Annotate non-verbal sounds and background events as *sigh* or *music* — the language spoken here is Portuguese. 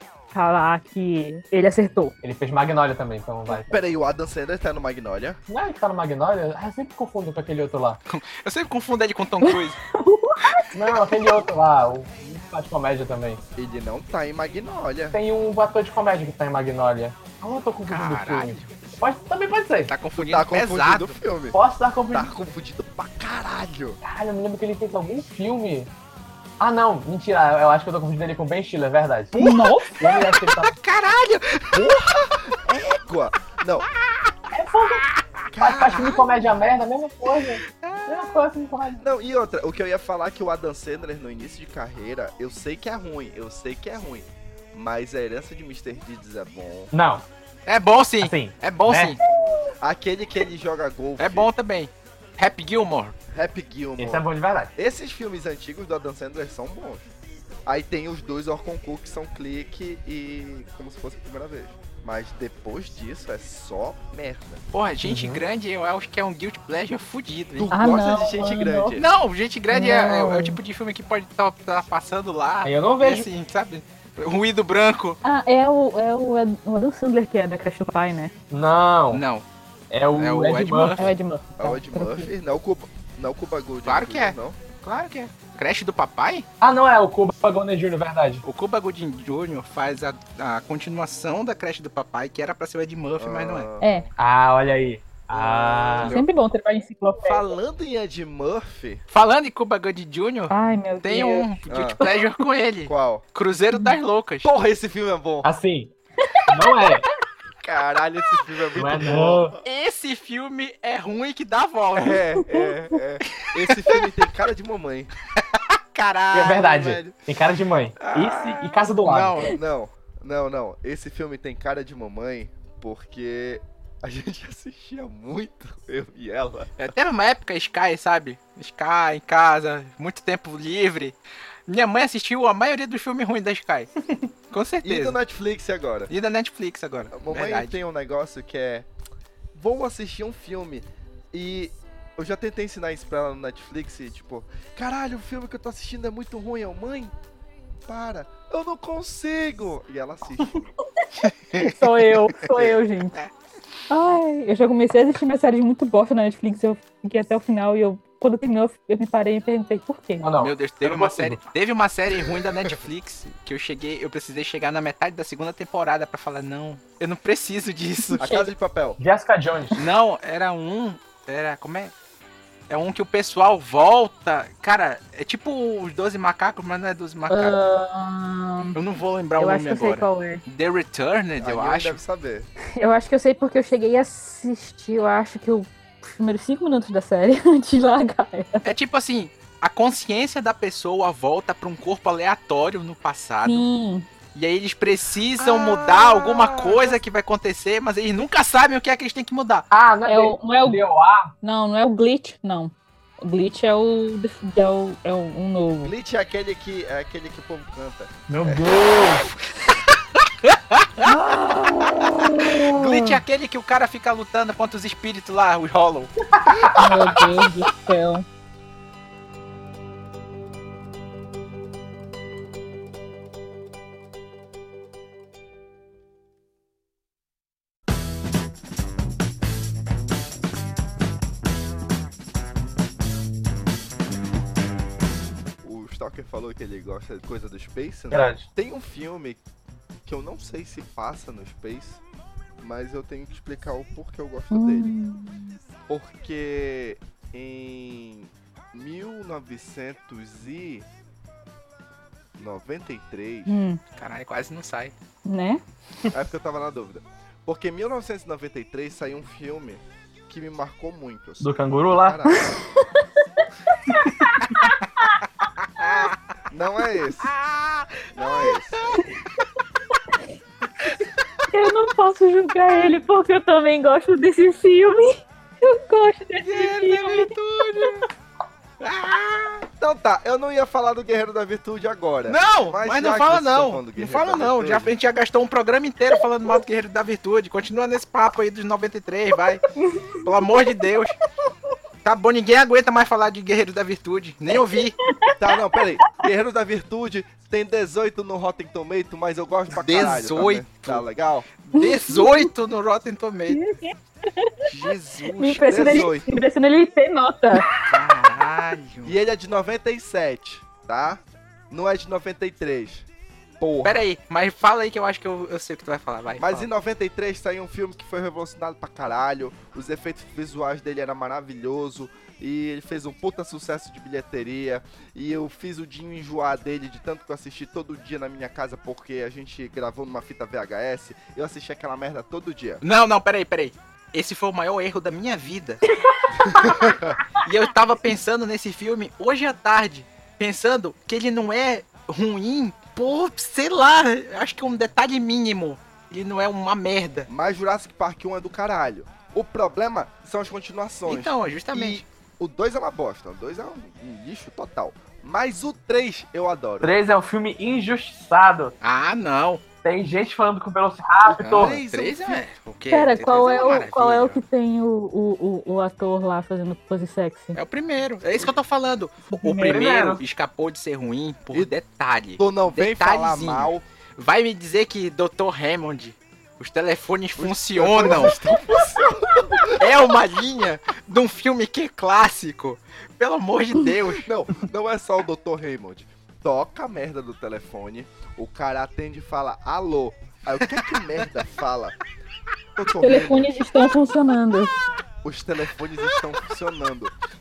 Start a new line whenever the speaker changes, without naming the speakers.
falar que ele acertou.
Ele fez Magnolia também, então vai.
Pera aí, o Adam Sandler tá no Magnolia.
Não é que tá no Magnolia? Ah, eu sempre confundo com aquele outro lá.
Eu sempre confundo ele com Tom
*laughs*
Cruise.
Não, aquele outro lá, o que faz comédia também.
Ele não tá em Magnolia.
Tem um ator de comédia que tá em Magnolia. Ah, eu tô confundindo o
Caralho.
filme. Pode, também pode ser.
Tá confundindo
Tá
pesado.
confundido o filme.
Posso estar confundindo.
Tá confundido pra caralho.
Caralho, eu me lembro que ele fez algum filme. Ah, não, mentira, eu- eu acho que eu tô confundindo ele com o Ben Stiller, é verdade.
Nossa!
Eu me lembro que ele tá-
Caralho!
Égua. Não,
É foda. Faz, faz filme de comédia merda, mesma coisa. Mesma coisa, filme de comédia.
não, e outra, o que eu ia falar é que o Adam Sandler no início de carreira, eu sei que é ruim, eu sei que é ruim. Mas a herança de Mr. Deeds é bom.
Não,
É bom sim.
assim,
É bom
Né?
sim.
Aquele que ele joga golfe.
É bom também. Happy Gilmore.
Happy Gilmore.
esse é bom de verdade.
Esses filmes antigos do Adam Sandler são bons. Aí tem os dois Orconcu que são clique e como se fosse a primeira vez. Mas depois disso é só merda.
Porra, gente
Uhum.
grande, eu acho que é um guilt pleasure fudido, hein? Ah,
Tu
Ah,
gosta
não,
de gente
mano.
grande.
Não, gente grande é, é- é
Não.
o tipo de filme que pode estar passando lá.
Aí Ah, eu não
e
vejo.
assim, sabe? Ruído branco.
Ah, é o, é o, Ed- o Adam Sandler que é da Caixa do Pai, né?
Não,
Não.
é o,
É o
Ed,
Ed
Murphy.
É o Ed Murphy.
A Odd Murphy, não é o Cuba. Não o Cuba Gold.
Claro que é.
Não.
Claro que é. Creche do Papai?
Ah, não, é o Cuba Pagone Jr., verdade.
O Cuba Gooding Jr. faz a, a continuação da Creche do Papai, que era pra ser o Ed Murphy, mas não é.
Ah,
É,
Ah, olha aí. Ah,
sempre bom trabalhar em enciclopédia.
Falando em Ed Murphy,
Falando em Cuba Gooding Jr.,
Ai, meu
tem
Deus.
um guilt
Ah.
pleasure
*laughs*
com ele.
qual?
Cruzeiro das Loucas.
Porra, esse filme é bom.
assim, não é.
Caralho, esse filme é muito
Não é
bom.
não.
Esse filme é ruim que dá volta.
É, é, é. Esse filme tem cara de mamãe.
Caralho.
É verdade.
velho.
Tem cara de mãe. Esse e
É
Casa do Lago.
Não,
Não, não, não. Esse filme tem cara de mamãe porque a *laughs* gente assistia muito, eu e ela.
É, Teve uma época Sky, sabe? Sky em casa, muito tempo livre. Minha mãe assistiu a maioria dos filmes ruins
*laughs*
da Sky. Com
E do
certeza.
Netflix agora.
E da Netflix agora.
A mamãe
Verdade.
tem um negócio que é. Vou assistir um filme e. Eu já tentei ensinar isso pra ela no Netflix e tipo, caralho, o filme que eu tô assistindo é muito ruim, eu, mãe? Para, eu não consigo! E ela *laughs* assiste.
Sou eu, sou *laughs* eu, gente. Ai, eu já comecei a assistir minhas séries muito bosta na Netflix, eu fiquei até o final e eu, quando terminou, eu- eu me parei e perguntei por quê.
Ah, Não, não.
Meu Deus, teve
Eu não
uma série,
consigo.
teve uma série ruim da Netflix que eu cheguei, eu precisei chegar na metade da segunda temporada pra falar não, eu não
*laughs*
preciso disso.
A Casa de Papel.
Jessica Jones.
Não, era um. Era. Como é? É um que o pessoal volta. Cara, é tipo os 12 macacos, mas não é 12 macacos.
Ah,
eu não vou lembrar o
eu acho
nome
que eu sei
agora.
qual é.
The Returned,
Aí
eu
ele
acho.
deve saber.
Eu acho que eu sei porque eu cheguei a assistir, eu acho que eu- os primeiros cinco minutos da série *laughs* antes de largar.
É tipo assim. A consciência da pessoa volta pra um corpo aleatório no passado
Sim,
E aí eles precisam
Ah.
mudar alguma coisa que vai acontecer, mas eles nunca sabem o que é que eles têm que mudar.
*laughs* Ah, não é,
É o, não, é o,
DOA?
não, não é o Glitch, não. O Glitch é o. def- É, o, é o, um novo.
Glitch é aquele que, é aquele que o povo canta.
Meu Deus!
Glitch é aquele que o cara fica lutando contra os espíritos lá, os Hollow.
Meu Deus do céu.
O Stalker falou que ele gosta de coisa do Space, né?
Grande.
Tem um filme que eu não sei se passa no Space, mas eu tenho que explicar o porquê eu gosto
Hum.
dele. Porque em 1993,
*laughs* Hum,
Caralho, quase não sai.
né?
é porque eu tava na dúvida. Porque em 1993 saiu um filme que me marcou muito. assim.
Do canguru lá?
Caralho. *laughs* Não é esse, *laughs*
Ah!
não é esse.
Eu não posso julgar ele porque eu também gosto desse filme. Eu gosto desse filme.
Então tá, eu não ia falar do Guerreiro da Virtude agora.
Não,
Mas
mas,
já
não
que
fala
vocês estão
não.
falando do
Não
Guerreiro
fala
da
não. Já, a
Virtude.
gente já gastou um programa inteiro falando mal do Guerreiro da Virtude. Continua nesse papo aí dos 93, vai.
*laughs*
Pelo amor de Deus. Tá bom, ninguém aguenta mais falar de Guerreiro da Virtude. Nem ouvi.
Tá, não, peraí. Guerreiro da Virtude tem 18 no Rotten Tomato, mas eu gosto pra caralho.
18.
também. Tá legal?
18 no Rotten Tomato.
Me
Jesus.
impressiona, ele,
18.
me impressiona ele ter nota.
Caralho.
E ele é de 97, tá? Não é de 93. Porra.
Pera aí, mas fala aí que eu acho que eu, eu sei o que tu vai falar, vai.
Mas em
fala.
93 saiu um filme que foi revolucionado pra caralho. Os efeitos visuais dele eram maravilhoso. E ele fez um puta sucesso de bilheteria. E eu fiz o Dinho enjoar dele de tanto que eu assisti todo dia na minha casa, porque a gente gravou numa fita VHS. Eu assisti aquela merda todo dia.
Não, não, peraí, peraí. Esse foi o maior erro da minha vida. *laughs* e eu tava pensando nesse filme hoje à tarde, pensando que ele não é ruim por, sei lá, acho que é um detalhe mínimo. Ele não é uma merda.
Mas Jurassic Park 1 é do caralho. O problema são as continuações.
Então, justamente.
E o 2 é uma bosta, o 2 é um, um lixo total. Mas o 3 eu adoro.
3 é um filme injustiçado.
Ah, não.
Tem gente falando com o Velociraptor.
Três, três é. O quê?
Cara,
Três
qual é,
uma
o, qual é o que
maravilha.
tem o, o, o, o ator lá fazendo pose sexy?
É o primeiro. É isso que eu tô falando. O
O
primeiro,
primeiro.
escapou de ser ruim por
E-
detalhe.
Tu não vem falar
Detalhezinho.
mal.
Vai me dizer que Dr. Hammond, os telefones funcionam. é uma linha de um filme que é clássico. Pelo amor de Deus.
Não, não é só o Dr. Raymond. Toca a merda do telefone, o cara atende e fala alô. Aí o que que o merda fala? Dr.
Os
Raymond,
telefones estão funcionando.
os telefones estão funcionando.